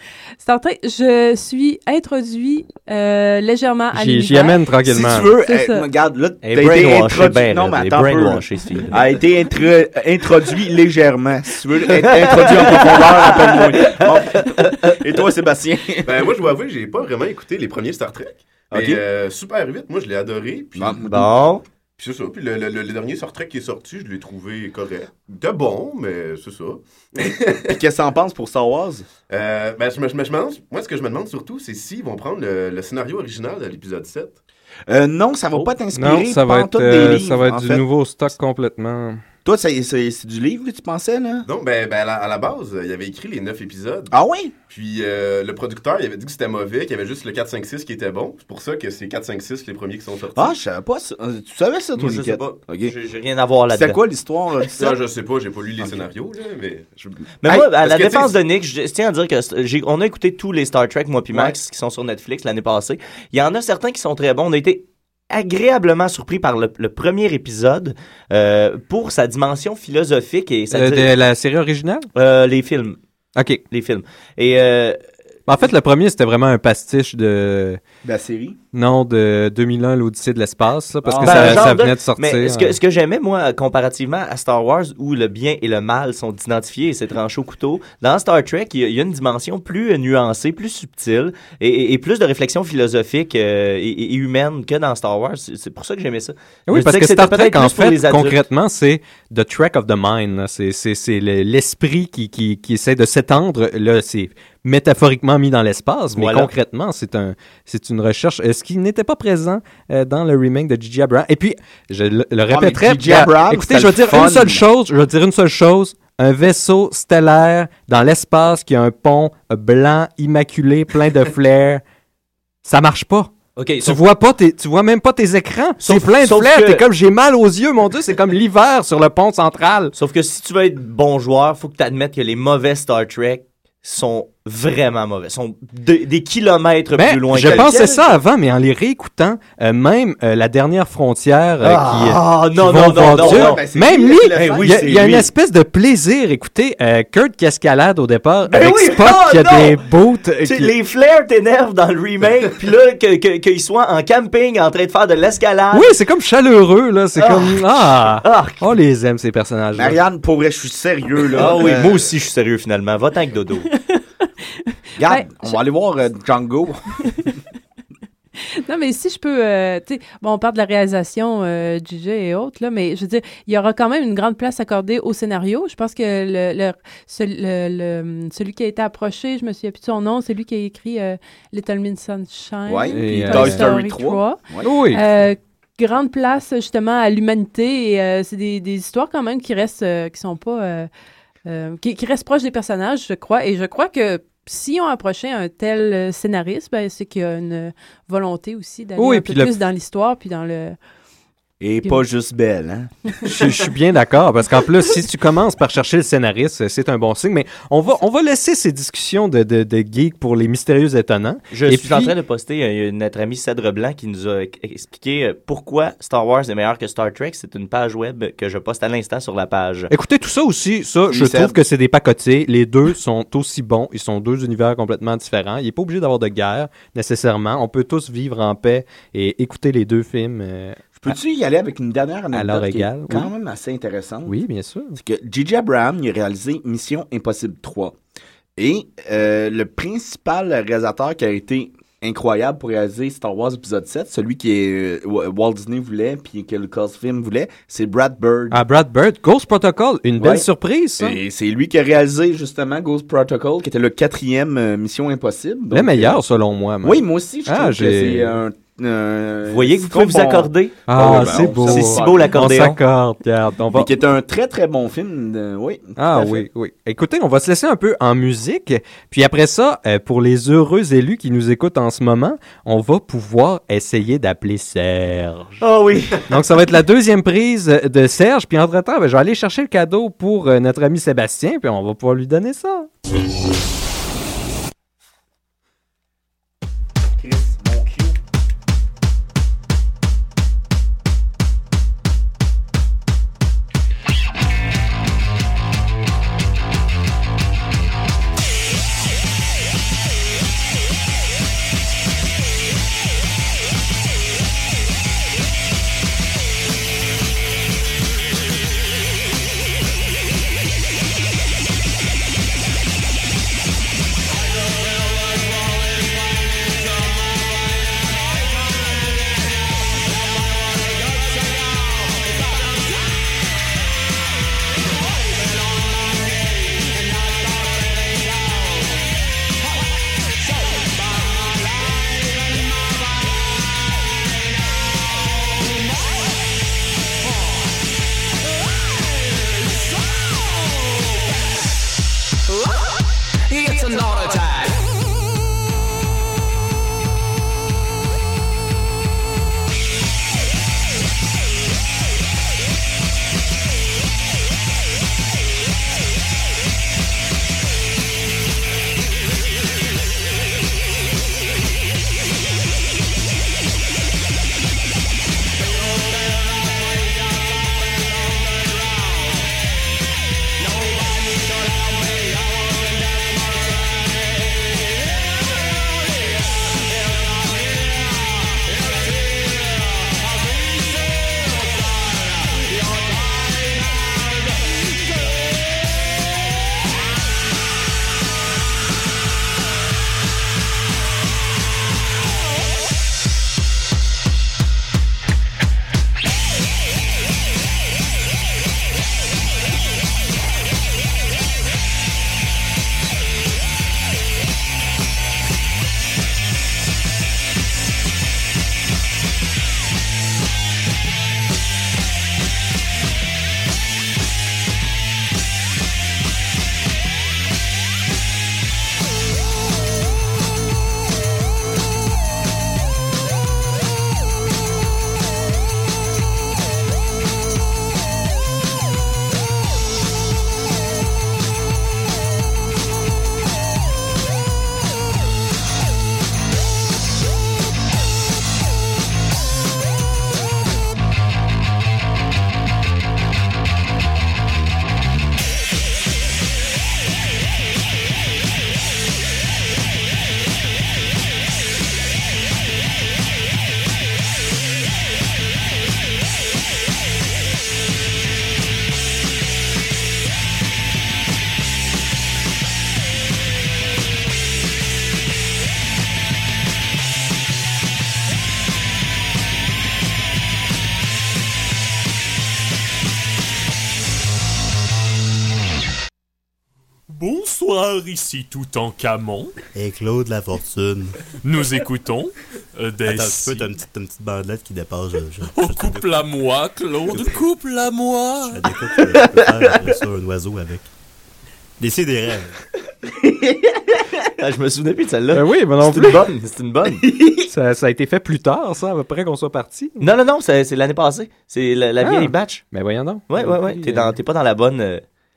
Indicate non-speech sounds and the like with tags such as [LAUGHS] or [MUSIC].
Star Trek, je suis introduit euh, légèrement à J'y- amène tranquillement. Si tu veux, eh, regarde, là, t'as est été introduit. ben, non, mais attends. A été intro- introduit légèrement. Si tu veux être introduit en profondeur, [LAUGHS] appelle-moi. Bon. Et toi, Sébastien? Ben, moi, je dois avouer que j'ai pas vraiment écouté les premiers Star Trek. Mais euh, super vite, moi, je l'ai adoré. Puis, Bon. Puis c'est ça. Puis le, le- dernier Star Trek qui est sorti, je l'ai trouvé correct. De bon, mais c'est ça. [LAUGHS] Puis qu'est-ce que t'en penses pour Star Wars? Euh, ben, je me, je me- je me demande, moi, ce que je me demande surtout, c'est s'ils vont prendre le, le scénario original de l'épisode 7. Euh, non, ça va pas t'inspirer. Non, ça va être, euh, des livres, ça va être du fait. nouveau stock complètement. Toi, c'est c'est- c'est du livre que tu pensais, là? Non, ben, ben, à, la, à la base, il avait écrit les 9 épisodes. Ah oui? Puis euh, le producteur, il avait dit que c'était mauvais, qu'il y avait juste le 4, 5, 6 qui était bon. C'est pour ça que c'est 4, 5, 6 les premiers qui sont sortis. Ah, je savais pas ça. Euh, Tu savais ça, toi, Moi, je sais pas. OK. J'ai rien à voir là-dedans. C'était quoi l'histoire? [LAUGHS] ça? Je sais pas, j'ai pas lu les scénarios, là, mais... je- Mais Hey, moi, à la défense de Nick, je tiens à dire que c'est- j'ai- on a écouté tous les Star Trek, moi puis Max, qui sont sur Netflix l'année passée. Il y en a certains qui sont très bons. On a été agréablement surpris par le, le premier épisode euh, pour sa dimension philosophique et sa Euh, de la série originale? Euh, les films. OK. Les films. Et euh, En fait, le premier, c'était vraiment un pastiche de... De la série? Non, de 2001, l'Odyssée de l'espace, parce que Ben, ça, de- venait de sortir. Mais ce que, que j'aimais, moi, comparativement à Star Wars, où le bien et le mal sont identifiés et c'est tranché au couteau, dans Star Trek, il y, a, il y a une dimension plus euh, nuancée, plus subtile et, et- et plus de réflexion philosophique euh, et, et humaine que dans Star Wars. C'est pour ça que j'aimais ça. Oui, Je parce que c'était Star Trek, en fait, concrètement, c'est the track of the mind. C'est, c'est, c'est le- l'esprit qui, qui, qui essaie de s'étendre. Là, c'est métaphoriquement mis dans l'espace, mais concrètement, c'est, un, c'est une recherche. euh, ce qui n'était pas présent euh, dans le remake de J.J. Abrams. Et puis, je le, le répéterai. Ah. Abrams, écoutez, je vais dire fun. une seule chose. Je vais dire une seule chose. Un vaisseau stellaire dans l'espace qui a un pont blanc, immaculé, plein de [LAUGHS] flares. Ça marche pas. Tu sauf- vois pas tes, tu vois même pas tes écrans. C'est plein de flares. que- T'es comme j'ai mal aux yeux, mon dieu. C'est comme l'hiver sur le pont central. Sauf que si tu veux être bon joueur, faut que tu admettes que les mauvais Star Trek sont vraiment mauvais. sont de- des kilomètres Ben, plus loin je que pensais ça avant, mais en les réécoutant, euh, même euh, la dernière frontière euh, qui, euh, Ah, qui non, vont non, non, non, non. Ben, même lui, le il philosophe. y a, y a une espèce de plaisir. Écoutez, euh, Kurt qui escalade au départ Ben avec oui, Spock ah, qui a non! des boots. euh, qui- Les flares t'énervent dans le remake, [LAUGHS] puis là, que- que- qu'ils soient en camping en train de faire de l'escalade. Oui, c'est comme chaleureux là. C'est Ah. comme ah, Ah, on les aime ces personnages. là Marianne, pour vrai, je suis sérieux, là. ah oui, Euh, moi aussi je suis sérieux finalement. Va avec Dodo. [LAUGHS] Regarde, on va aller voir euh, Django. [LAUGHS] Non, mais si je peux, euh, tu sais, bon, on parle de la réalisation, euh, JJ et autres, là, mais je veux dire, il y aura quand même une grande place accordée au scénario. Je pense que le, le, ce- le- le- celui qui a été approché, je me souviens plus de son nom, c'est lui qui a écrit euh, Little Miss Sunshine, Ouais, puis, Toy, euh, Story 3. Ouais. Oui. Euh, grande place justement à l'humanité et euh, c'est des, des histoires quand même qui restent, euh, qui sont pas, euh, euh, qui, qui restent proches des personnages, je crois. Et je crois que si on approchait un tel euh, scénariste, ben, c'est qu'il y a une volonté aussi d'aller Oui, un peu le- plus dans l'histoire puis dans le. Et pas juste belle, hein? je, je suis bien d'accord, parce qu'en plus, si tu commences par chercher le scénariste, c'est un bon signe, mais on va, on va laisser ces discussions de, de, de geeks pour les mystérieux étonnants. Je Et suis en puis- train de poster euh, notre ami Cèdre Blanc qui nous a expliqué euh, pourquoi Star Wars est meilleur que Star Trek. C'est une page web que je poste à l'instant sur la page. Écoutez, tout ça aussi, ça, Oui, je trouve que c'est des pacotiers. Les deux sont aussi bons. Ils sont deux univers complètement différents. Il n'est pas obligé d'avoir de guerre, nécessairement. On peut tous vivre en paix et écouter les deux films. euh, Peux-tu y aller avec une dernière anecdote qui est quand oui. même assez intéressante? Oui, bien sûr. C'est que J.J. Abraham il a réalisé Mission Impossible 3. Et euh, le principal réalisateur qui a été incroyable pour réaliser Star Wars épisode 7, celui qui est, euh, Walt Disney voulait puis que Lucasfilm voulait, c'est Brad Bird. Ah, Brad Bird, Ghost Protocol, une belle Ouais. surprise, ça. Et c'est lui qui a réalisé justement Ghost Protocol, qui était le quatrième euh, Mission Impossible. le meilleur, selon moi. Oui, moi aussi, je Ah, trouve que c'est un... un- Vous voyez que vous pouvez vous accorder? Ah, Ouais, ben, c'est beau. s'accorde. si beau l'accordéon. On s'accorde, regarde. On va... Mais qui est un très très bon film, de- oui. Ah oui, oui. Écoutez, on va se laisser un peu en musique. Puis après ça, euh, pour les heureux élus qui nous écoutent en ce moment, on va pouvoir essayer d'appeler Serge. Oh oui. [LAUGHS] Donc ça va être la deuxième prise de Serge. Puis entre-temps, ben, je vais aller chercher le cadeau pour euh, notre ami Sébastien. Puis on va pouvoir lui donner ça. Ici tout en Camon. Et Claude La Fortune. Nous écoutons euh, des... Attends, t'as une petite, une petite bandelette qui dépasse. Je, je, Oh, coupe-la moi, Claude, coupe-la moi. je découpe, je peux faire après ça un oiseau avec. Laissez des rêves. Ah, je me souvenais plus de celle-là. Ben oui, mais non plus. une bonne, c'est une bonne. [LAUGHS] ça, ça a été fait plus tard, ça, à peu près qu'on soit parti. Non, non, non, c'est c'est l'année passée. C'est la, la Ah. vieille batch. Mais voyons donc. Ouais, ouais, ouais. Puis, T'es euh, dans- t'es pas dans la bonne. euh,